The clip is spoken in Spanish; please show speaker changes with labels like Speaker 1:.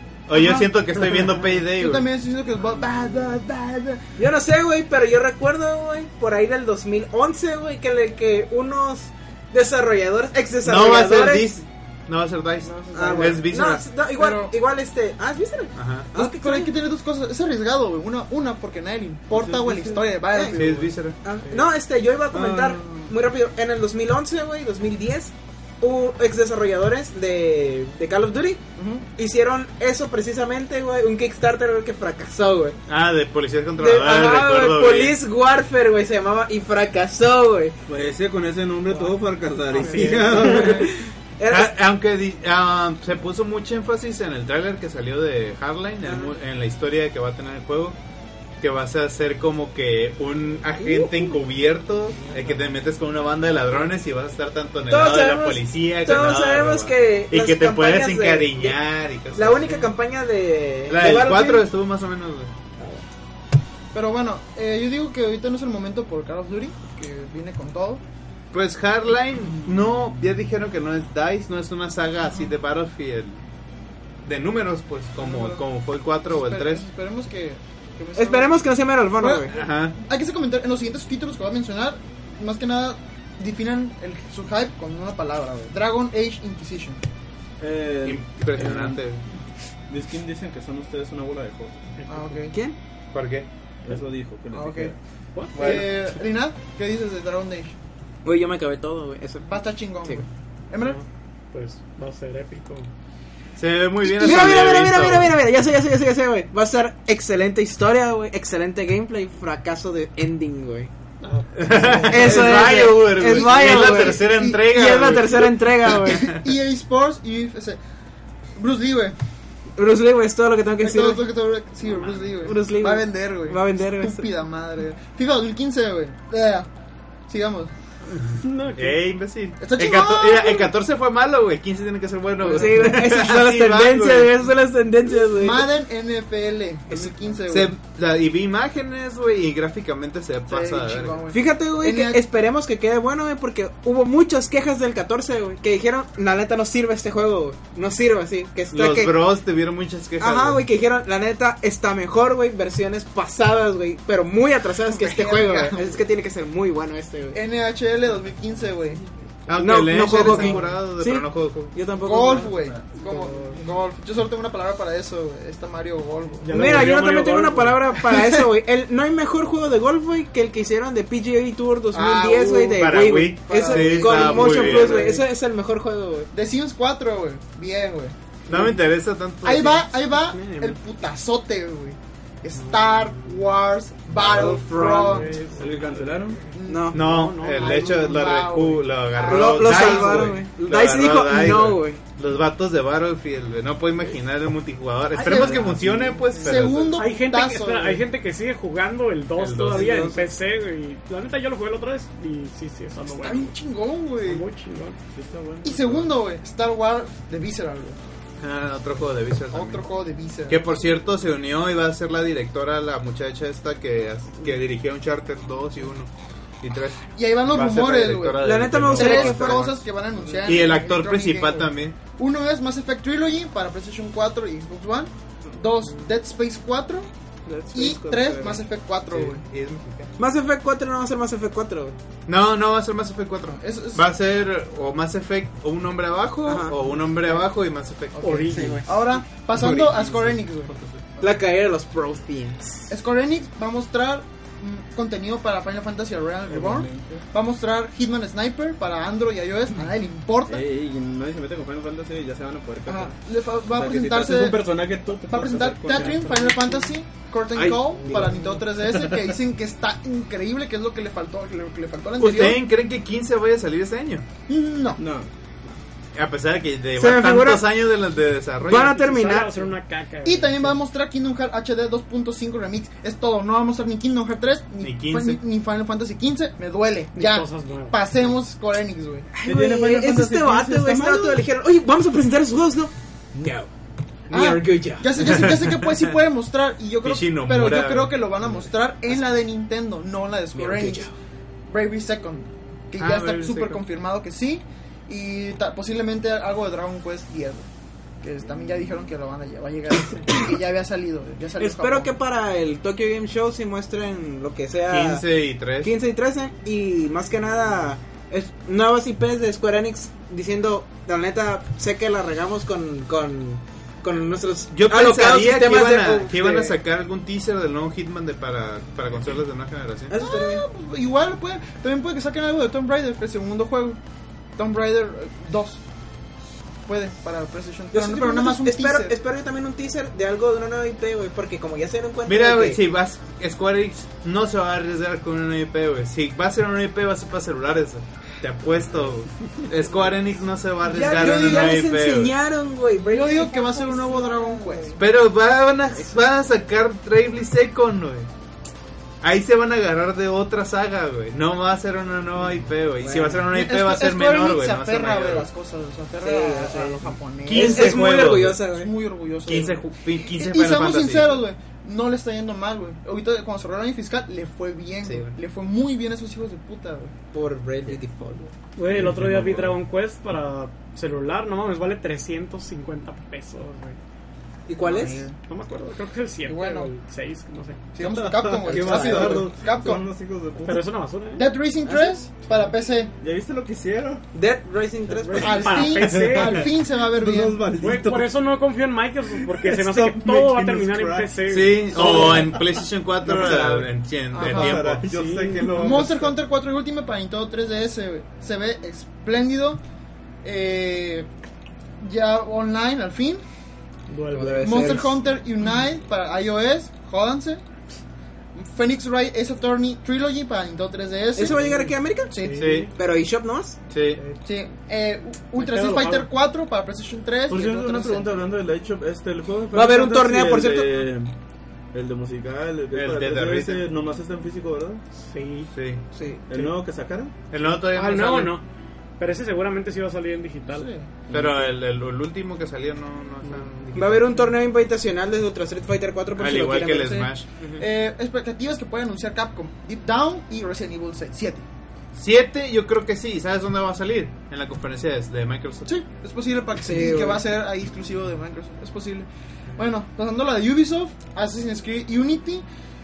Speaker 1: O yo siento que estoy viendo Payday,
Speaker 2: Yo
Speaker 1: güey.
Speaker 2: también siento que es bad, bad, bad, bad, bad.
Speaker 3: Yo no sé, güey, pero yo recuerdo, güey, por ahí del 2011, güey, que, le- que unos desarrolladores, ex
Speaker 1: No va a
Speaker 3: desarrolladores...
Speaker 1: ser Dice. No va a ser Dice.
Speaker 3: Ah, bueno.
Speaker 1: Es
Speaker 3: no,
Speaker 1: Visceral.
Speaker 3: no, igual,
Speaker 2: Pero-
Speaker 3: igual este... Ah, es Visceral.
Speaker 1: Ajá.
Speaker 3: Ah,
Speaker 2: Es que- pero hay que tener dos cosas. Es arriesgado, güey. Una, una porque a nadie le importa, güey, la historia de Battlefield.
Speaker 1: Sí, es
Speaker 2: güey.
Speaker 1: Visceral.
Speaker 3: Ah, No, este, yo iba a comentar
Speaker 4: Ah, no, no,
Speaker 3: muy rápido. En el 2011, güey, 2010, hubo ex desarrolladores de, de Call of Duty. Hicieron eso precisamente, güey, un Kickstarter que fracasó, güey.
Speaker 1: Ah, de policías contra
Speaker 3: De,
Speaker 1: ladrones,
Speaker 3: ajá, güey,
Speaker 1: recuerdo. bien.
Speaker 3: Police Warfare, güey, se llamaba y fracasó, güey.
Speaker 4: Pues ese con ese nombre todo fracasaría.
Speaker 3: Era-
Speaker 1: Ah, aunque di- ah, se puso mucho énfasis en el tráiler que salió de Hardline, en, mu- en la historia que va a tener el juego, que vas a ser como que un agente
Speaker 3: Uh.
Speaker 1: encubierto, eh, que te metes con una banda de ladrones y vas a estar tanto en el
Speaker 3: Todos
Speaker 1: lado de la
Speaker 3: sabemos-
Speaker 1: policía,
Speaker 3: todos
Speaker 1: el lado de la
Speaker 3: sabemos
Speaker 1: broma.
Speaker 3: que
Speaker 1: y
Speaker 3: las
Speaker 1: que te puedes
Speaker 3: campañas de-
Speaker 1: encariñar y cosas
Speaker 3: La única
Speaker 1: así.
Speaker 3: campaña de...
Speaker 1: la
Speaker 3: de
Speaker 1: del
Speaker 3: Battlefield-
Speaker 1: 4 estuvo más o menos güey.
Speaker 2: Pero bueno, eh, yo digo que ahorita no es el momento por Call of Duty, que viene con todo.
Speaker 1: pues Hardline no ya dijeron que no es Dice, no es una saga así de Battlefield de números pues como como fue el 4 o el
Speaker 2: Espere-
Speaker 1: 3.
Speaker 2: Esperemos que. que me salga.
Speaker 3: Esperemos que no se llame Alfano,
Speaker 1: Ah.
Speaker 2: Bueno,
Speaker 3: güey.
Speaker 1: Ajá.
Speaker 2: Hay que hacer comentar en los siguientes títulos que voy a mencionar. Más que nada, definan el, su hype con una palabra, güey. Dragon Age Inquisition.
Speaker 4: Eh,
Speaker 1: Impresionante.
Speaker 4: de Skin dicen que son ustedes una bola de jotos.
Speaker 2: Ah, ok.
Speaker 3: ¿Quién?
Speaker 1: ¿Por qué?
Speaker 4: Eso dijo, que les
Speaker 2: Ah, ok.
Speaker 4: dijera.
Speaker 2: Eh, Rinat, ¿qué dices de Dragon Age?
Speaker 3: Güey, yo me acabé todo, güey. Eso.
Speaker 2: Va a estar chingón,
Speaker 3: Sí.
Speaker 2: güey. Emerald.
Speaker 5: Pues va a ser épico.
Speaker 1: Se ve muy bien.
Speaker 3: Mira,
Speaker 1: hasta
Speaker 3: mira,
Speaker 1: donde
Speaker 3: mira,
Speaker 1: he
Speaker 3: mira,
Speaker 1: visto.
Speaker 3: mira, mira, ya sé, ya sé, ya sé, ya sé, güey. Va a ser excelente historia, güey, excelente gameplay, fracaso de ending, güey.
Speaker 1: Ah.
Speaker 3: Eso
Speaker 1: Es
Speaker 3: es. güey.
Speaker 1: Bioware, güey.
Speaker 3: es
Speaker 1: Y
Speaker 3: Bioware.
Speaker 1: es la tercera
Speaker 2: Y-
Speaker 1: entrega.
Speaker 3: Y es la
Speaker 1: güey.
Speaker 3: tercera entrega, güey.
Speaker 2: EA E Sports y UFC. Bruce Lee, güey.
Speaker 3: Bruce Lee, güey, es todo lo que tengo que decir.
Speaker 2: Todo-
Speaker 3: güey.
Speaker 2: todo que te- Sí, Bruce Lee, güey.
Speaker 3: Bruce Lee,
Speaker 2: Va a
Speaker 3: güey.
Speaker 2: vender, güey.
Speaker 3: Va a vender, güey.
Speaker 2: Estúpida madre, güey. FIFA 2015, güey. Eh, sigamos.
Speaker 5: No, que-
Speaker 1: Ey, imbécil.
Speaker 2: Está
Speaker 1: el,
Speaker 2: chingón,
Speaker 1: 14, mira, el
Speaker 2: güey.
Speaker 1: 14 fue malo, güey. El 15 tiene que ser bueno, güey.
Speaker 3: Sí, güey, esas son las
Speaker 1: Así va,
Speaker 3: tendencias,
Speaker 1: güey.
Speaker 3: güey, esas son las tendencias, güey.
Speaker 2: Madden NFL 2015, güey.
Speaker 1: Se- la- y vi imágenes, güey, y gráficamente se
Speaker 2: Sí,
Speaker 1: pasa. de
Speaker 2: chingón,
Speaker 1: verga.
Speaker 2: güey.
Speaker 3: Fíjate, güey, que
Speaker 2: Tenía-
Speaker 3: esperemos que quede bueno, güey, porque hubo muchas quejas del 14, güey, que dijeron, la neta no sirve este juego, güey. No sirve así, que está
Speaker 1: Los
Speaker 3: que
Speaker 1: bros tuvieron muchas quejas.
Speaker 3: Ajá, güey, que dijeron, la neta está mejor, güey, versiones pasadas, güey, pero muy atrasadas que este juego,
Speaker 2: Verga.
Speaker 3: güey. Es que tiene que ser muy bueno este, güey.
Speaker 2: NHL 2015, güey.
Speaker 1: Aunque
Speaker 3: No,
Speaker 1: no, le
Speaker 3: no juego aquí.
Speaker 1: jugado,
Speaker 3: Sí.
Speaker 1: pero no juego, juego.
Speaker 3: Yo tampoco.
Speaker 2: Golf, güey. Como golf. Yo solo tengo una palabra para eso, güey. Está Mario Golf. güey.
Speaker 5: Ya lo
Speaker 3: Mira,
Speaker 5: volvió
Speaker 3: yo también
Speaker 5: Mario
Speaker 3: tengo una
Speaker 5: Golf,
Speaker 3: palabra para eso, güey. El- No hay mejor juego de golf, güey, que el que hicieron de PGA Tour 2010,
Speaker 2: Ah,
Speaker 3: güey,
Speaker 2: uh,
Speaker 3: de
Speaker 1: para
Speaker 3: Wii,
Speaker 1: Wii.
Speaker 3: güey. Eso
Speaker 1: Sí,
Speaker 3: con
Speaker 1: está muy
Speaker 3: Motion
Speaker 1: bien,
Speaker 3: Plus, güey.
Speaker 1: güey.
Speaker 3: Eso es el mejor juego, güey.
Speaker 2: The Sims 4, güey. Bien, güey.
Speaker 1: No me interesa tanto.
Speaker 2: Ahí va, ahí va el putazote, güey. Star Wars Battlefront.
Speaker 4: ¿Lo cancelaron?
Speaker 2: Mm.
Speaker 3: No.
Speaker 1: No,
Speaker 5: No, no,
Speaker 1: el
Speaker 2: no,
Speaker 1: hecho
Speaker 2: no,
Speaker 1: de lo,
Speaker 2: no,
Speaker 1: recu-
Speaker 2: güey.
Speaker 1: lo agarró.
Speaker 3: Lo- lo
Speaker 1: DICE,
Speaker 3: salvaron,
Speaker 1: güey.
Speaker 3: güey.
Speaker 1: Lo
Speaker 3: DICE dijo,
Speaker 1: agarró
Speaker 3: "No, güey".
Speaker 1: Los vatos de Battlefield, güey. No puedo imaginar el multijugador. Esperemos
Speaker 2: que-
Speaker 1: que funcione, pues. pero-
Speaker 2: Segundo
Speaker 5: Hay gente, que,
Speaker 2: putazo.
Speaker 5: espera, hay
Speaker 2: güey.
Speaker 5: gente que sigue jugando el 2
Speaker 1: El dos,
Speaker 5: todavía
Speaker 1: el
Speaker 5: en
Speaker 1: dos.
Speaker 5: PC, güey. La neta yo lo jugué la otra vez y sí, sí, eso no
Speaker 2: Está
Speaker 5: bueno.
Speaker 2: bien chingón, güey.
Speaker 5: Muy chingón.
Speaker 4: Sí, está bueno.
Speaker 2: Y segundo, güey, Star Wars The Visceral, güey.
Speaker 1: Ah, otro juego de Visual. también.
Speaker 2: Otro juego de Visceral.
Speaker 1: Que por cierto se unió y va a ser la directora, la muchacha esta que, que dirigió Uncharted 2 y 1 y 3.
Speaker 2: Y ahí van los
Speaker 1: Va a ser la
Speaker 2: rumores, güey.
Speaker 1: directora de
Speaker 3: La neta me gustaría
Speaker 1: Uncharted
Speaker 2: Tres
Speaker 3: que fuera-
Speaker 1: dos.
Speaker 2: cosas que van a anunciar.
Speaker 1: Y el
Speaker 2: en
Speaker 1: actor
Speaker 2: Electronic
Speaker 1: principal
Speaker 2: Games, güey.
Speaker 1: también.
Speaker 2: Uno es Mass Effect Trilogy para PlayStation 4 y Xbox One. Dos, Dead Space 4. Y tres, Mass Effect 4, güect
Speaker 1: Sí, y es mexicano.
Speaker 3: Mass Effect 4 no va a ser Mass Effect 4, güey.
Speaker 1: No, no va a ser Mass Effect 4.
Speaker 2: Eso es-
Speaker 1: Va a ser o Mass Effect o un hombre abajo
Speaker 3: Ajá.
Speaker 1: o un hombre abajo y Mass Effect.
Speaker 5: Origin.
Speaker 2: Ahora, pasando a
Speaker 1: Origins,
Speaker 2: Square Enix, güey.
Speaker 3: La caída de los Pro Teams.
Speaker 2: Square Enix va a mostrar mm, contenido para Final Fantasy Royal Reborn. Va a mostrar Hitman Sniper para Android y iOS. A nadie le importa.
Speaker 4: Ey, ey, nadie se mete con Final Fantasy y ya se van a poder
Speaker 2: Ajá.
Speaker 4: casar.
Speaker 2: Le fa- va
Speaker 4: O
Speaker 2: a
Speaker 4: sea, que si te haces
Speaker 2: presentarse.
Speaker 4: un personaje, tú
Speaker 2: Va
Speaker 4: te
Speaker 2: a
Speaker 4: puedes
Speaker 2: presentar
Speaker 4: hacer con-
Speaker 2: Catherine, Final Fantasy, Curtain
Speaker 1: Ay.
Speaker 2: Call para Nintendo 3DS, que dicen que está increíble, que es lo que le faltó, lo que le faltó al
Speaker 4: Pues
Speaker 2: anterior. Mm,
Speaker 1: ¿Ustedes creen que 15 vaya a salir este año?
Speaker 2: No.
Speaker 4: No.
Speaker 1: A pesar de que lleva
Speaker 3: Se me
Speaker 1: tantos
Speaker 3: figura-
Speaker 1: años de, las de desarrollo.
Speaker 3: Van a
Speaker 5: Si sale,
Speaker 3: terminar.
Speaker 5: Va a ser una caca.
Speaker 2: Y
Speaker 5: güey.
Speaker 2: también va a mostrar Kingdom Hearts HD 2.5 Remix. Es todo, no va a mostrar ni Kingdom Hearts 3, ni,
Speaker 1: Ni 15.
Speaker 2: ni- ni Final Fantasy 15. Me duele,
Speaker 5: Ni
Speaker 2: ya.
Speaker 5: cosas nuevas.
Speaker 2: Pasemos Square Enix, güey.
Speaker 4: ¿Qué tiene
Speaker 3: Güey,
Speaker 4: Final
Speaker 3: Es
Speaker 4: Fantasy
Speaker 3: este
Speaker 4: XV?
Speaker 3: vato, güey. Este
Speaker 4: ¿Está
Speaker 3: vato
Speaker 4: malo?
Speaker 3: le dijeron, oye, vamos a presentar esos juegos, ¿no? No. Ni
Speaker 2: Ah,
Speaker 3: orgullo.
Speaker 2: Ya sé, ya sé, ya sé que pues, sí puede mostrar, y yo creo,
Speaker 1: Pichi Nomura.
Speaker 2: pero yo creo que lo van a mostrar en la de Nintendo, no en la de Square
Speaker 3: Mira,
Speaker 2: Enix.
Speaker 3: ya.
Speaker 2: Bravery Second, que
Speaker 1: Ah,
Speaker 2: ya
Speaker 1: Bravery
Speaker 2: está súper
Speaker 1: Second.
Speaker 2: confirmado que sí, y ta- posiblemente algo de Dragon Quest 10, que es- también ya dijeron que lo van a, lle- va a llegar, que ya había salido. Ya salió en
Speaker 3: Espero
Speaker 2: Japón.
Speaker 3: que para el Tokyo Game Show se muestren lo que sea
Speaker 1: 15 y 3.
Speaker 3: 15 y 13 y más que nada es, nuevas IPs de Square Enix diciendo, la neta, sé que la regamos con, con, con nuestros
Speaker 1: Yo
Speaker 3: alocados
Speaker 1: pensaría que
Speaker 3: Ah, sistemas
Speaker 1: iban, a,
Speaker 3: de-
Speaker 1: que iban a
Speaker 3: de-
Speaker 1: sacar algún teaser del nuevo Hitman de para, para consolas de nueva generación.
Speaker 3: Eso estaría bien.
Speaker 2: Igual puede, también puede que saquen algo de Tomb Raider, el segundo juego. Tomb Raider eh, 2. Puede, para PlayStation.
Speaker 3: Yo
Speaker 2: Pero,
Speaker 3: sí,
Speaker 2: pero nada más un
Speaker 3: espero,
Speaker 2: teaser.
Speaker 3: espero yo también un teaser de algo de una nueva IP, güey, porque como ya se dieron cuenta
Speaker 1: Mira,
Speaker 3: de
Speaker 1: güey,
Speaker 3: que-
Speaker 1: si vas. Square Enix no se va a arriesgar con una IP, güey. Si va a ser una IP, va a ser para celulares. güey. Te apuesto. güey. Square Enix no se va a
Speaker 3: ya,
Speaker 1: arriesgar
Speaker 3: yo-
Speaker 1: en
Speaker 3: ya
Speaker 1: una
Speaker 3: les
Speaker 1: IP. güey.
Speaker 3: enseñaron, güey.
Speaker 2: Yo digo que va a ser un nuevo Dragon Quest.
Speaker 1: Pero van a, van a sacar Bravely Second, güey. Ahí se van a agarrar de otra saga, güey. No va a ser una nueva IP, güey. Y Si va a ser una IP, va a ser
Speaker 2: Square Enix
Speaker 1: menor, güey.
Speaker 2: Se
Speaker 1: No va a ser
Speaker 2: aferra
Speaker 1: mayor,
Speaker 2: güey,
Speaker 1: güey.
Speaker 2: las cosas, se aferra
Speaker 3: Sí,
Speaker 2: a-
Speaker 3: sí.
Speaker 2: a los japoneses.
Speaker 1: 15
Speaker 3: es muy
Speaker 1: juegos,
Speaker 3: orgullosa,
Speaker 2: Es
Speaker 3: güey.
Speaker 2: muy orgulloso.
Speaker 1: 15, ju- 15
Speaker 2: Y, y
Speaker 1: Final
Speaker 2: seamos
Speaker 1: Fantasy.
Speaker 2: sinceros, güey. No le está yendo mal, güey. Ahorita cuando cerró el año fiscal le fue bien,
Speaker 1: Sí,
Speaker 2: güey.
Speaker 1: güey.
Speaker 2: le fue muy bien a esos hijos de puta, güey.
Speaker 3: Por Bravely Default, güey.
Speaker 5: Güey, el otro día vi Dragon Quest para celular. No mames, vale 350 pesos, güey.
Speaker 3: ¿Y cuál es?
Speaker 5: No me acuerdo, creo que es el 7
Speaker 2: Y bueno.
Speaker 5: o el 6, no sé.
Speaker 2: Sigamos con Capcom, güey.
Speaker 4: ¿Qué más,
Speaker 2: Rápido,
Speaker 4: Eduardo?
Speaker 2: güey. Capcom.
Speaker 4: Son unos hijos de puta.
Speaker 5: Pero es una basura, ¿eh?
Speaker 2: Dead Racing 3 para PC.
Speaker 4: ¿Ya viste lo que hicieron?
Speaker 3: Dead Rising 3. pues.
Speaker 2: Al
Speaker 5: Para
Speaker 2: fin,
Speaker 5: PC.
Speaker 2: al fin se va a ver
Speaker 4: Unos
Speaker 2: bien.
Speaker 5: Güey,
Speaker 4: malditos.
Speaker 5: por eso no confío en Microsoft, porque se me hace
Speaker 4: Stop
Speaker 5: que todo va a
Speaker 4: making
Speaker 5: terminar
Speaker 4: us
Speaker 5: en
Speaker 4: cry.
Speaker 5: PC.
Speaker 1: Sí, o en PlayStation 4
Speaker 4: No pasará,
Speaker 1: en,
Speaker 4: güey.
Speaker 1: en- en
Speaker 2: Ajá.
Speaker 1: tiempo.
Speaker 4: Para- Yo
Speaker 5: Sí.
Speaker 4: sé que lo
Speaker 2: Monster Hunter 4 y Ultimate para Nintendo 3DS güey. se ve espléndido. Eh, ya online al fin.
Speaker 5: Duelo.
Speaker 3: Como debe
Speaker 2: Monster
Speaker 3: ser.
Speaker 2: Hunter Unite para iOS, jódanse. Phoenix Wright Ace Attorney Trilogy para Nintendo 3DS.
Speaker 3: ¿Eso va a llegar aquí a América?
Speaker 2: Sí,
Speaker 1: Sí,
Speaker 3: Pero eShop nomás.
Speaker 1: sí.
Speaker 2: sí. Eh, Ultra
Speaker 5: Me quedo
Speaker 2: Street Fighter
Speaker 5: bajado.
Speaker 2: 4 para PlayStation 3.
Speaker 4: Por
Speaker 2: y
Speaker 4: cierto,
Speaker 2: Nintendo
Speaker 4: una
Speaker 2: 3DS.
Speaker 4: pregunta hablando del Light Shop. Este, el juego de
Speaker 3: Va a haber un
Speaker 4: Fantasy,
Speaker 3: torneo, por
Speaker 4: el
Speaker 3: cierto.
Speaker 4: de- el de musical, el de,
Speaker 1: El
Speaker 4: para
Speaker 1: de The
Speaker 4: 3DS,
Speaker 1: Rhythm.
Speaker 4: nomás está en físico, ¿verdad?
Speaker 5: Sí.
Speaker 1: Sí.
Speaker 3: Sí.
Speaker 4: El nuevo que sacaron.
Speaker 1: El nuevo todavía
Speaker 5: Ah, el nuevo
Speaker 1: sale.
Speaker 5: no. Pero ese seguramente sí va a salir en digital.
Speaker 2: Sí.
Speaker 1: Pero el, el, el último que salió no, no está en digital.
Speaker 3: Va a haber un torneo invitacional desde Ultra Street Fighter 4 por
Speaker 1: Al
Speaker 3: si lo
Speaker 1: igual que
Speaker 3: quieren
Speaker 1: el
Speaker 3: ver.
Speaker 1: Smash.
Speaker 2: Eh, expectativas que puede anunciar Capcom: Deep Down y Resident Evil 6, 7.
Speaker 1: 7 yo creo que sí. ¿Sabes dónde va a salir? En la conferencia de, de Microsoft.
Speaker 2: Sí, es posible para que,
Speaker 3: Sí,
Speaker 2: se- que
Speaker 3: güey.
Speaker 2: va a ser ahí exclusivo de Microsoft. Es posible. Bueno, pasando a la de Ubisoft, Assassin's Creed Unity.